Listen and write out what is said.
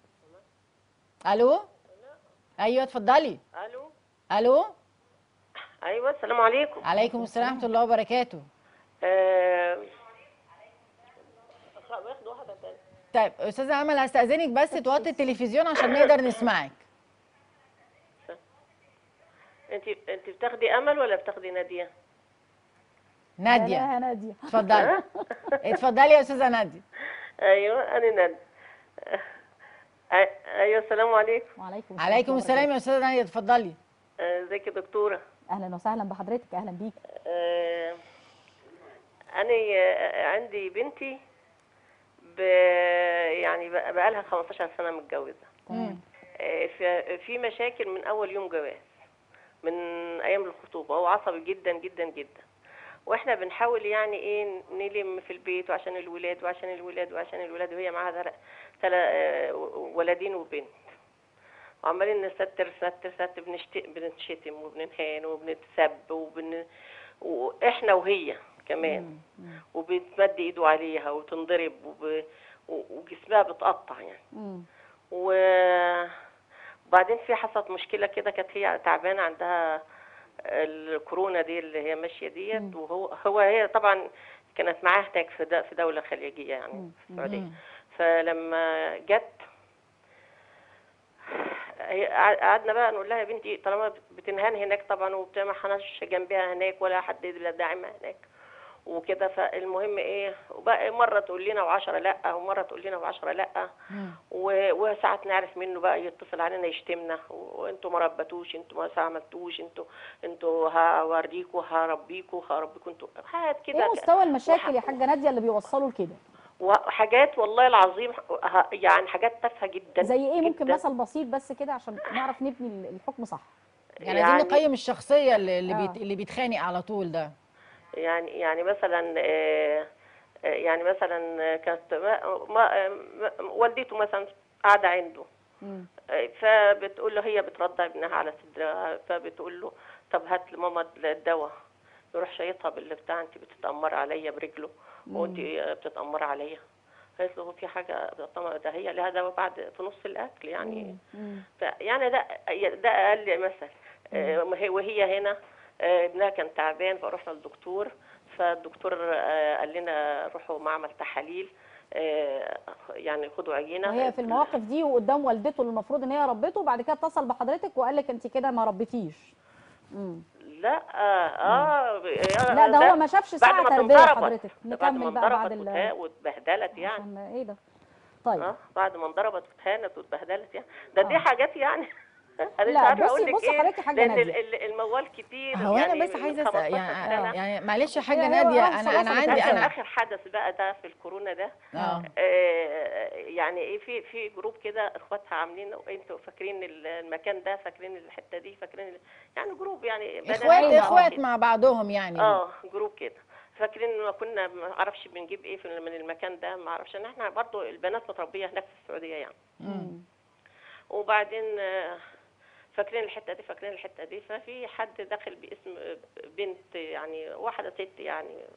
ألو؟ أيوه اتفضلي. ألو؟ ألو؟ أيوه السلام عليكم. عليكم السلام ورحمة الله وبركاته. آه... طيب أستاذة أمل هستأذنك بس توطي التلفزيون عشان نقدر نسمعك. انت انت بتاخدي أمل ولا بتاخدي نادية؟ نادية. يا نادية. اتفضلي. اتفضلي يا أستاذة نادية. أيوه أنا نادية. أيوه السلام عليكم. وعليكم عليكم ورحمة السلام يا أستاذة نادية اتفضلي. ازيك يا دكتورة؟ أهلا وسهلا بحضرتك أهلا بيك. أنا عندي بنتي ب... يعني بقى لها 15 سنة متجوزة. تمام. في مشاكل من أول يوم جواز من أيام الخطوبة هو عصبي جدا جدا جدا. وإحنا بنحاول يعني إيه نلم في البيت وعشان الولاد وعشان الولاد وعشان الولاد وهي معاها تل- آه، ولدين وبنت وعمالين نستر ستر ستر. بنتشتم وبننهان وبنتسب وبن... وإحنا وهي كمان وبتمد ايده عليها وتنضرب وب... وجسمها بتقطع يعني. وبعدين في حصلت مشكلة كده كانت هي تعبانة عندها الكورونا دي اللي هي ماشية ديت وهو هو هي طبعا كانت معاه هناك في د- في دولة خليجية يعني في السعودية. فلما جت قعدنا بقى نقول لها يا بنتي طالما بتنهان هناك طبعا وما حناش جنبها هناك ولا حد داعمها هناك. وكده فالمهم إيه وبقى مرة تقول لنا وعشرة لأ ومرة تقول لنا وعشرة لأ. و- وساعات نعرف منه بقى يتصل علينا يشتمنا وانتوا ما ربتوش أنتوا ما عملتوش أنتوا أنتوا هوريكوا هربيكوا هربيكوا أنتوا حاجات كده إيه مستوى المشاكل يا حاجة نادية اللي بيوصلوا لكده؟ وحاجات والله العظيم يعني حاجات تافهة جدا زي إيه؟ ممكن. مثل بسيط بس كده عشان نعرف نبني الحكم صح. يعني عايزين نقيم الشخصية اللي اللي, آه. اللي بيتخانق على طول ده. يعني يعني مثلا آه، آه، يعني مثلا آه، كانت ما والدته مثلا قاعدة عنده. فبتقول له هي بترضع ابنها على صدرها فبتقول له طب هات لماما الدواء. يروح شايطها باللي بتاع انت بتتأمر عليا برجله وانت بتتأمر عليا. قالت له هو في حاجة ده هي لها دواء بعد في نص الأكل يعني. يعني ده ده أقل مثل. وهي- هنا ابنها كان تعبان فرحنا للدكتور. فالدكتور آه، قال لنا روحوا معمل تحاليل آه، يعني خدوا عينة. وهي في المواقف دي وقدام والدته اللي المفروض إن هي ربته وبعد كده اتصل بحضرتك وقال لك أنت كده ما ربيتيش. مم. لا آه, آه لا ده هو ما شافش ساعة تربية. حضرتك. نكمل بقى بعد ال واتبهدلت يعني. إيه ده؟ طيب. آه بعد ما انضربت واتهانت واتبهدلت يعني. ده دي آه. حاجات يعني. أنا مش لا، عارفة بصي- أقول لك بصي إيه حضرتك يا حاجة لأن نادية. الموال كتير هو يعني أنا بس عايزة أسأل 15 يعني سنة. يعني معلش يا حاجة هي- نادية هو أنا أنا أنا عندي أنا آخر حدث بقى ده في الكورونا ده آه آه، يعني إيه في في جروب كده إخواتها عاملين أنتوا فاكرين ال- المكان ده فاكرين الحتة دي فاكرين يعني جروب يعني بنات إخوات إخوات. مع بعضهم يعني آه جروب كده فاكرين إن كنا ما أعرفش بنجيب إيه في- من المكان ده ما أعرفش إن إحنا برضو البنات متربية هناك في السعودية يعني مم. وبعدين آه، فاكرين الحتة دي فاكرين الحتة دي. ففي حد داخل باسم بنت يعني واحدة ست يعني